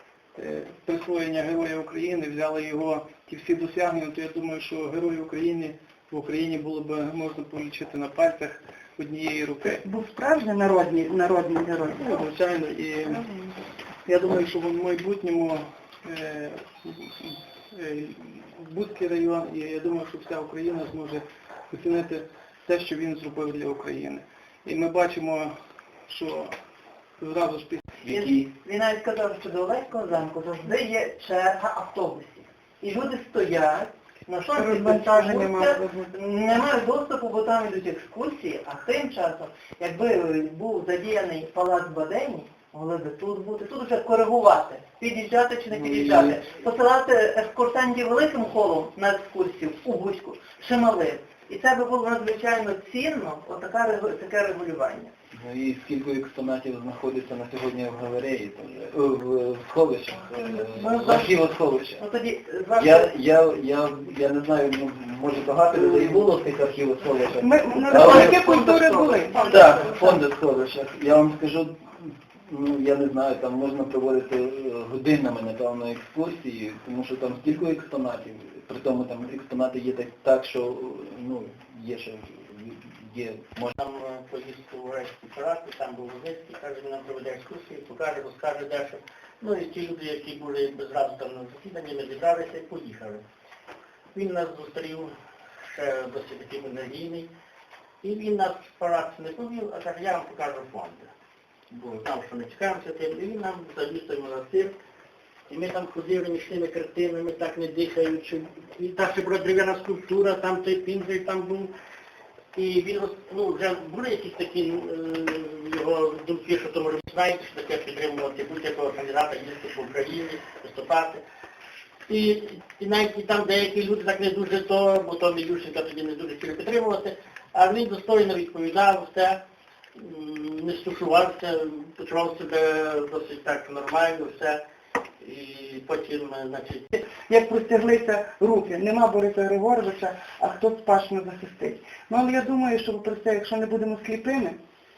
е, присвоєння Героя України, взяли його ті всі досягнення, то я думаю, що Герой України в Україні було б можна полічити на пальцях однієї руки. Був справжній народний, народний герой. Ну, звичайно, і я думаю, що в майбутньому е, е, район, і я думаю, що вся Україна зможе оцінити те, що він зробив для України. І ми бачимо, що зразу ж після Він, він навіть сказав, що до Олеського замку завжди є черга автобусів. І люди стоять, на що Розвантаження мало не мають доступу, бо там йдуть екскурсії, а тим часом, якби був задіяний палац Бадені, могли би тут бути, тут вже коригувати, під'їжджати чи не під'їжджати, посилати екскурсантів великим колом на екскурсію у Бузьку, чи малим. І це би було надзвичайно цінно, отака таке регулювання. Ну і скільки експонатів знаходиться на сьогодні в галереї, то е, в, сховищах, е, в архівосховищах. Ну тоді Я, я, я, я не знаю, ну, може багато людей було в цих архівосховищах. Ми Але- розвитки культури були. Так, фонди сховищах. Я вам скажу, ну я не знаю, там можна проводити е, годинами, напевно, екскурсії, тому що там стільки експонатів, при тому там експонати є так, так що ну, є ще є, можна. Там е, поїздку в парад, і там був Луцький, каже, нам проведе екскурсії, покаже, розкаже дещо. Ну і ті люди, які були якби зразу там на засіданні, ми зібралися і поїхали. Він нас зустрів ще досить такий енергійний, і він нас парад не повів, а каже, я вам покажу фонди. Бо знав, що ми цікавимося тим, і він нам завіз той монастир. І ми там ходили між тими картинами, так не дихаючи. І та ще була дерев'яна скульптура, там той пінзель там був. І він ну, вже були якісь такі е, його думки, що то може знаєте, що таке підтримувати будь-якого кандидата їздити по Україні, виступати. І, і навіть і там деякі люди так не дуже то, бо то Мілющенка тоді не дуже хотіли підтримувати, а він достойно відповідав все, не стушувався, почував себе досить так нормально, все. І потім, е, значить, Як простяглися руки, нема Бориса Григоровича, а хто спашно захистить. Ну але я думаю, що попри це, якщо не будемо сліпими,